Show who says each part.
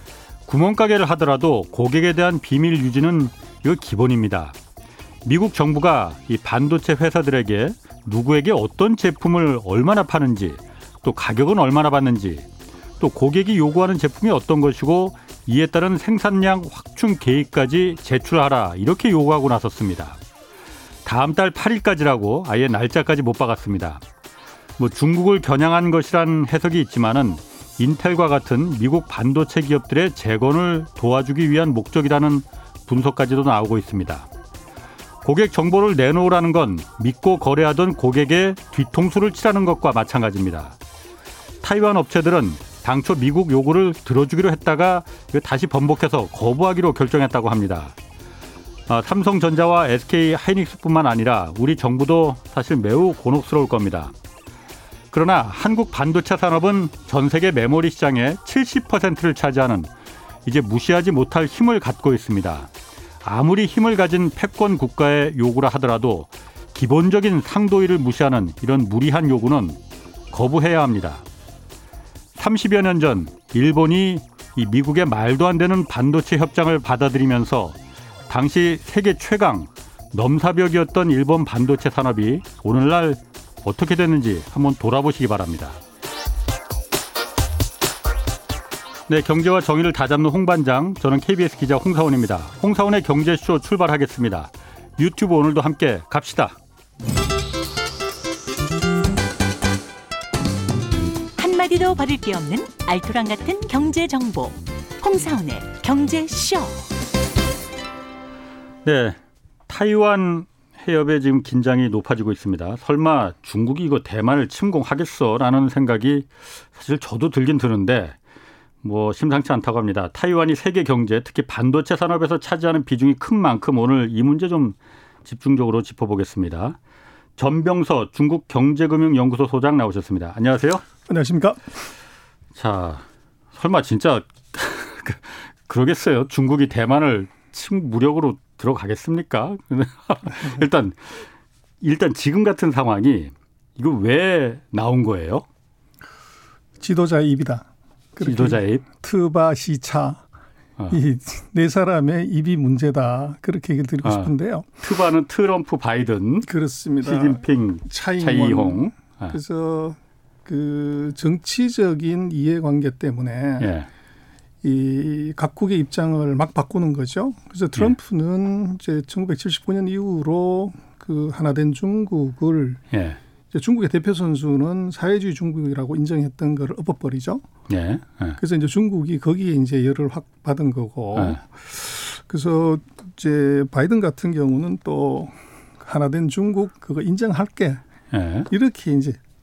Speaker 1: 구멍가게를 하더라도 고객에 대한 비밀 유지는 이거 기본입니다. 미국 정부가 이 반도체 회사들에게 누구에게 어떤 제품을 얼마나 파는지 또 가격은 얼마나 받는지 또 고객이 요구하는 제품이 어떤 것이고 이에 따른 생산량 확충 계획까지 제출하라 이렇게 요구하고 나섰습니다. 다음 달 8일까지라고 아예 날짜까지 못 박았습니다. 뭐 중국을 겨냥한 것이란 해석이 있지만은 인텔과 같은 미국 반도체 기업들의 재건을 도와주기 위한 목적이라는 분석까지도 나오고 있습니다. 고객 정보를 내놓으라는 건 믿고 거래하던 고객의 뒤통수를 치라는 것과 마찬가지입니다. 타이완 업체들은 당초 미국 요구를 들어주기로 했다가 다시 번복해서 거부하기로 결정했다고 합니다. 아, 삼성전자와 SK 하이닉스뿐만 아니라 우리 정부도 사실 매우 곤혹스러울 겁니다. 그러나 한국 반도체 산업은 전 세계 메모리 시장의 70%를 차지하는 이제 무시하지 못할 힘을 갖고 있습니다. 아무리 힘을 가진 패권 국가의 요구라 하더라도 기본적인 상도위를 무시하는 이런 무리한 요구는 거부해야 합니다. 30여 년 전 일본이 이 미국의 말도 안 되는 반도체 협정을 받아들이면서 당시 세계 최강 넘사벽이었던 일본 반도체 산업이 오늘날 어떻게 됐는지 한번 돌아보시기 바랍니다. 네, 경제와 정의를 다잡는 홍반장, 저는 KBS 기자 홍사원입니다. 홍사원의 경제쇼 출발하겠습니다. 유튜브 오늘도 함께 갑시다.
Speaker 2: 한마디도 버릴 게 없는 알토란 같은 경제 정보. 홍사원의 경제쇼.
Speaker 1: 네, 타이완 해협에 지금 긴장이 높아지고 있습니다. 설마 중국이 이거 대만을 침공하겠어라는 생각이 사실 저도 들긴 드는데 뭐 심상치 않다고 합니다. 타이완이 세계 경제, 특히 반도체 산업에서 차지하는 비중이 큰 만큼 오늘 이 문제 좀 집중적으로 짚어보겠습니다. 전병서 중국 경제금융연구소 소장 나오셨습니다. 안녕하세요.
Speaker 3: 안녕하십니까?
Speaker 1: 자, 설마 진짜 그러겠어요? 중국이 대만을 침 무력으로 들어가겠습니까? 일단 일단 지금 같은 상황이 이거 왜 나온 거예요?
Speaker 3: 지도자의 입이다.
Speaker 1: 지도자의 입.
Speaker 3: 트바 시차. 어. 이네 사람의 입이 문제다. 그렇게 얘기를 드리고 어. 싶은데요.
Speaker 1: 트바는 트럼프 바이든.
Speaker 3: 그렇습니다.
Speaker 1: 시진핑 차이홍.
Speaker 3: 어. 그래서 그 정치적인 이해관계 때문에 예. 이 각국의 입장을 막 바꾸는 거죠. 그래서 트럼프는 예. 이제 1979년 이후로 그 하나된 중국을 예. 이제 중국의 대표 선수는 사회주의 중국이라고 인정했던 걸 엎어버리죠. 예. 예. 그래서 이제 중국이 거기에 이제 열을 확 받은 거고. 예. 그래서 이제 바이든 같은 경우는 또 하나된 중국 그거 인정할게. 예. 이렇게 이제